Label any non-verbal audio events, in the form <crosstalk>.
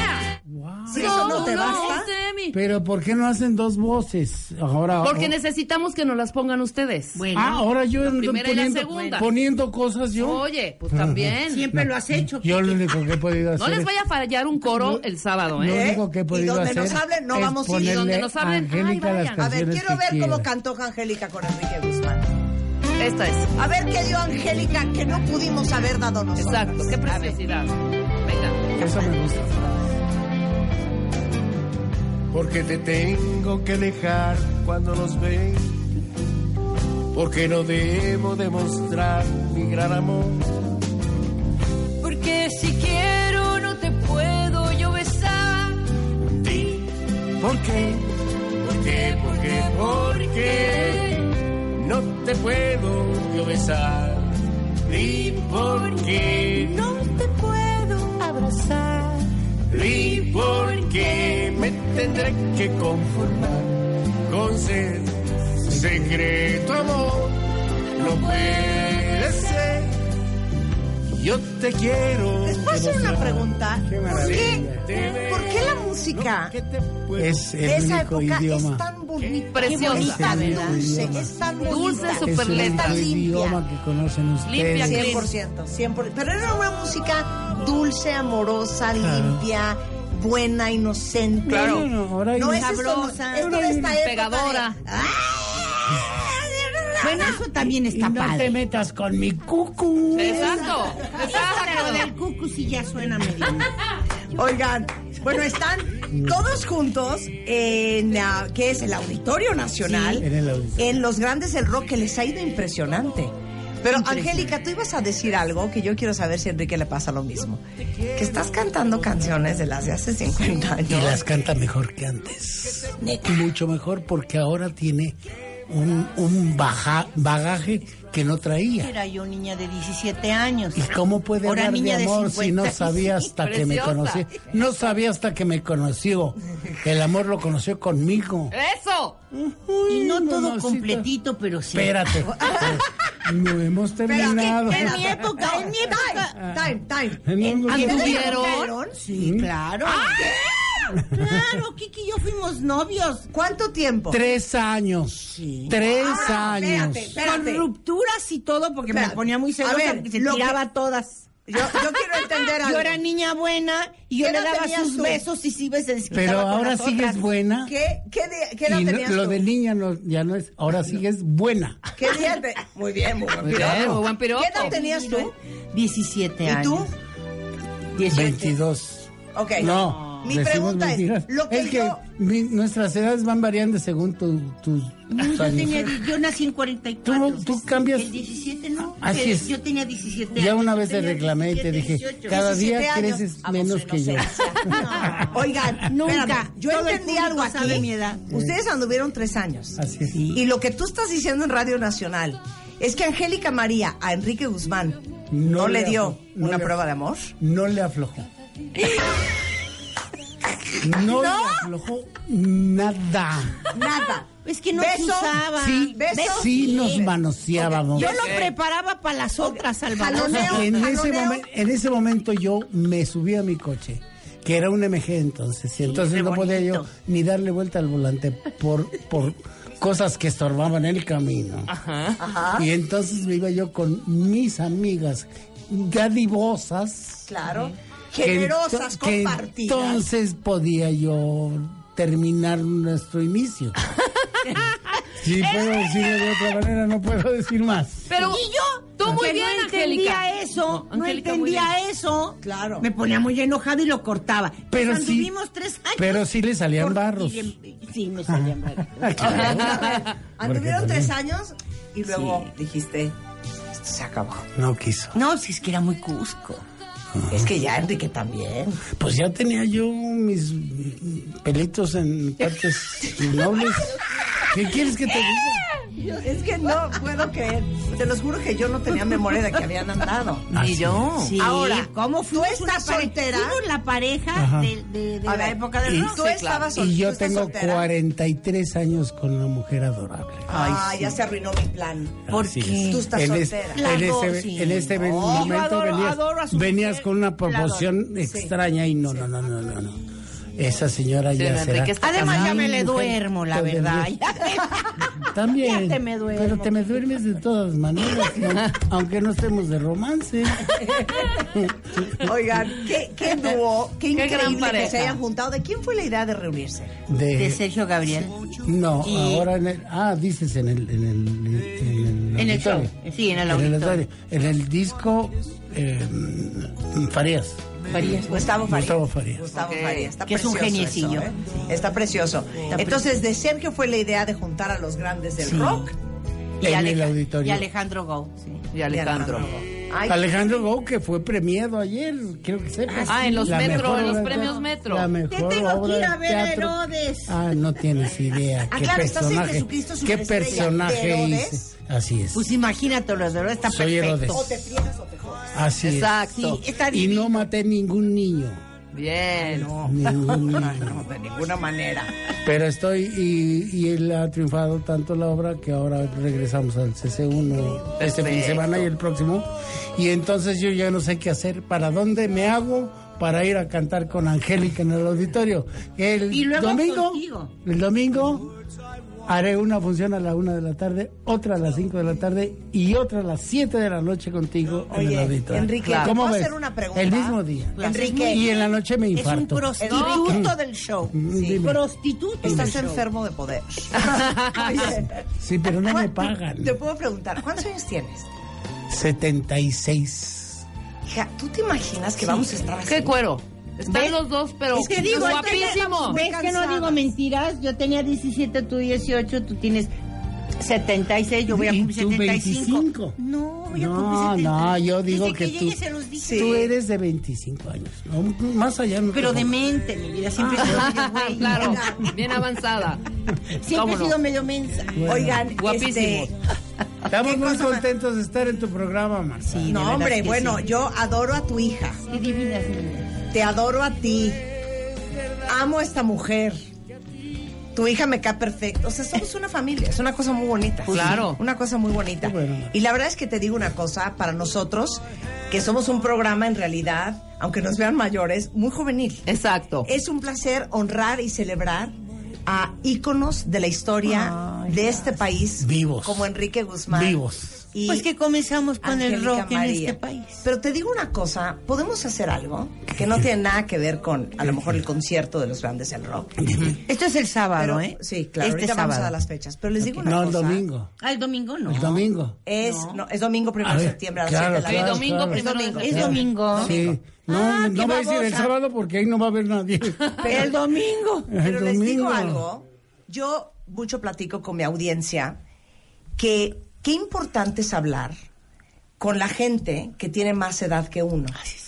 Si eso no te basta. Pero ¿por qué no hacen dos voces? Ahora Porque necesitamos que nos las pongan ustedes. Bueno, Ah, ahora yo la ando primera y la poniendo, segunda. poniendo cosas yo. Oye, pues también. No, Yo lo único que he podido hacer. No les vaya a fallar un coro el sábado, ¿eh? Lo único que he podido donde hacer nos hablen, no es vamos a ir. ponerle Y donde nos hablen, a Angélica ay, las vayan. A ver, canciones quiero que ver cómo quiera. cantó Angélica con Enrique Guzmán. Esta es. A ver qué dio Angélica que no pudimos haber dado nosotros. Exacto, qué preciosidad. Venga. Eso me gusta. Porque te tengo que dejar cuando los ve. Porque no debo demostrar mi gran amor. Porque si quiero no te puedo yo besar. ¿Por qué? ¿Por qué? ¿Por qué? ¿Por qué? No te puedo yo besar. ¿Y por qué? No te puedo abrazar. ¿Y por qué me tendré que conformar con ser secreto amor? No puede ser. Yo te quiero. Les puedo hacer una pregunta. ¿Por maravilla. qué, por qué la música Es el de esa único época idioma. es tan bonita? Preciosa. Bonita, Es el único dulce, idioma. es tan bonita. Es el único idioma que conocen ustedes. 100%, 100%. Pero era una música dulce, amorosa, Claro. limpia, buena, inocente. Claro. No, no, ahora hay No un- es esto, no, Sabrosa. esto de esta época Pegadora. de- Bueno, eso también está Y no padre. te metas con mi cucu. Exacto. Eso de lo del cucu sí ya suena medio. Oigan, bueno, están todos juntos en la- que es el Auditorio Nacional. Sí, en el auditorio. En los grandes del rock que les ha ido impresionante. Pero Angélica, tú ibas a decir algo que yo quiero saber si a Enrique le pasa lo mismo. Que estás cantando canciones de las de hace 50 años. Y las canta mejor que antes. Mucho mejor porque ahora tiene un, un baja- bagaje que no traía. Era yo niña de 17 años. ¿Y cómo puede Ahora hablar niña de de amor si no 50? sabía hasta que me Preciosa. conoció? No sabía hasta que me conoció. El amor lo conoció conmigo. ¡Eso! Y no todo completito, pero sí. Espérate. No hemos terminado. en mi época, en mi época. Time, time. En un- Sí, claro. Claro, Kiki y yo fuimos novios. ¿Cuánto tiempo? Tres años. Tres Ah, años. espérate, espérate. Con rupturas y todo, porque me Espérate. ponía muy celosa A ver, porque se lo que- tiraba todas. Yo, yo quiero entender algo. <laughs> Yo era niña buena y ¿Qué yo le edad daba tenías sus tú? besos y sí se desquitaba Pero con ahora las sigues otras. buena. ¿Qué, qué, día- qué edad Y no- tenías lo tú? de niña no, ya no es. Ahora sigues buena. ¿Qué día te- Muy bien, muy buen Muy bien, piropo. muy buen piropo. ¿Qué edad tenías tú? 17 ¿Y años. tú? 22. Ok. No. Mi decimos pregunta es, mentiras. lo que es que yo- mi- nuestras edades van variando según tu- tus Yo, años. tenía, di- yo nací en 44. Tú, tú cambias. El 17 no. Así que es. Yo tenía 17 años. Ya una vez te tenía reclamé y te dije, 18. cada día 17 años. creces menos que yo. Oigan, Nunca. espérame, yo Todo el entendí público algo aquí. sabe mi edad. Ustedes anduvieron tres años. Así es. Y lo que tú estás diciendo en Radio Nacional es que Angélica María a Enrique Guzmán no, le dio aflo- no una le- prueba de amor. No le <laughs> aflojó. No, le aflojó nada. Nada. Es que no se Beso. usaba. Sí, Beso. sí nos manoseábamos. Yo lo preparaba para las otras, Salvador. en, ese momen- en ese momento yo me subí a mi coche, que era un MG entonces, y entonces qué no podía yo ni darle vuelta al volante por, por cosas que estorbaban el camino. Uh-huh. Ajá. Y entonces me iba yo con mis amigas gadivosas. Claro. que Generosas, ento- que compartidas. entonces podía yo terminar nuestro <laughs> inicio. Si puedo decirlo de otra manera, no puedo decir más. Pero y yo, tú muy que bien, no entendía Angélica. eso, No, no, Angélica, muy entendía bien. eso. Claro. Me ponía muy enojada y lo cortaba. Pues Pero Nos sí- anduvimos tres años. Pero sí le salían Por- barros. Ah, y en- Sí, me <laughs> salían barros. <laughs> <laughs> Anduvieron Porque tres también- años y luego dijiste, esto se acabó. No quiso. No, si es que era muy cusco. Es que ya Enrique también. Ah. Pues ya tenía yo mis pelitos en partes <laughs> nobles. ¿Qué quieres que te diga? Yo- <laughs> Es que no puedo creer. Te los juro que yo no tenía memoria de que habían andado. Ah, Ni sí. yo. Sí, Ahora, ¿cómo ¿Tú estás soltera? Fuimos la pareja Ajá. de, de- de A la ver, época del y, rock. Tú estabas sol- y tú yo estás tengo soltera. 43 años con una mujer adorable. Ah, ya se arruinó mi plan. Así es. Tú estás en es- soltera. en este, en este No, momento yo adoro- venías, adoro a su venías mujer, con la una adoro. proporción extraña y no, no, no, no, no, no. Esa señora Sí, ya será. Enrique está Además, ya me le mujer duermo, la del verdad. día. Ya <laughs> También. Ya te me duermo. Pero te me duermes de todas maneras, <laughs> ¿no? aunque no estemos de romance. Oigan, qué, qué dúo, qué, gran increíble que pareja. se hayan juntado. ¿De quién fue la idea de reunirse? De Sergio Gabriel. No, Y- ahora en el. Ah, dices en el. En el, en En el auditorio. show, sí, en el auditorio. auditorio. En el disco. eh, Farías. Farías. Gustavo Farías. Gustavo Farías. Gustavo Farías. Está Que es un precioso geniecillo. eso, ¿eh? Está precioso. Entonces, de Sergio fue la idea de juntar a los grandes del Sí. rock. en Aleja- el auditorio. Y Alejandro Gou. sí. Y Alejandro. Ay. Alejandro Gou, que fue premiado ayer, quiero que sepas. Ah, en los La Metro, mejor en los obra de premios teatro, Metro. La mejor Te tengo que obra ir de a ver a teatro. Herodes. Ah, no tienes idea. Ah, qué claro, estás en personaje. Jesucristo qué Superestrella. ¿De personaje Herodes? hice. Así es. Pues imagínate, los de está Soy Herodes. perfecto. O te Así es. Exacto. Sí, está y no maté ningún niño. Bien. <laughs> Ningún niño. De ninguna manera. Pero estoy, y, y él ha triunfado tanto la obra que ahora regresamos al CC1 este fin de semana y el próximo. Y entonces yo ya no sé qué hacer, para dónde me hago para ir a cantar con Angélica en el auditorio. El Y luego domingo, contigo. el domingo haré una función a la una de la tarde, otra a las 5 de la tarde y otra a las 7 de la noche contigo en el Oye, auditorio. Enrique, ¿te ¿cómo puedo ves? hacer una pregunta? El mismo día. Claro, Enrique, y en la noche me es un infarto. Mm. prostituto del show. Sí. Prostituto. Estás Dime. enfermo de poder. Oye, Sí, pero no me pagan. te puedo preguntar, ¿cuántos años tienes? 76. Hija, ¿tú te imaginas que Sí. vamos a estar así? ¿Qué cuero? Están ¿Ves? los dos, pero Es que digo, guapísimos. ¿Ves que no digo mentiras? Yo tenía 17, tú 18, tú tienes 76, yo voy a Y cumplir tú 75. 25. No, yo No, no, yo digo Desde que, que tú, llegué se los dije. tú eres de 25 años. no, más allá no. Pero demente, mi vida siempre he sido medio güey. Claro, bien avanzada. Siempre he ¿Cómo no? sido medio mensa. Bueno. Oigan, Guapísimos. este, Estamos muy contentos de estar en tu programa, Marta. no, hombre, bueno, yo adoro a tu hija. Qué divinas niñas. Te adoro a ti. Amo a esta mujer. Tu hija me cae perfecto. O sea, somos una familia. Es una cosa muy bonita. Pues Claro. sí. Una cosa muy bonita. Y la verdad es que te digo una cosa, para nosotros, que somos un programa en realidad, aunque nos vean mayores, muy juvenil. Exacto. Es un placer honrar y celebrar a íconos de la historia de este país. Vivos. Como Enrique Guzmán. Vivos. Y Pues que comenzamos con el Angélica rock en María. este país. Pero te digo una cosa, podemos hacer algo que no tiene nada que ver con a lo mejor el concierto de los grandes del rock. Esto es el sábado, Pero- ¿eh? Sí, claro, Este ahorita sábado. vamos a dar las fechas. Pero les digo una No, el cosa. domingo. Ah, el domingo no. El domingo. Es, no. es domingo primero A de ver, septiembre a las claro, 7 de la claro, noche. Sí, domingo claro. primero de Es septiembre. domingo. Sí. No, Ah, no qué voy a decir el babosa. sábado porque ahí no va a haber nadie. Pero <laughs> el domingo. <laughs> El Pero les digo domingo. algo. Yo mucho platico con mi audiencia que qué importante es hablar con la gente que tiene más edad que uno.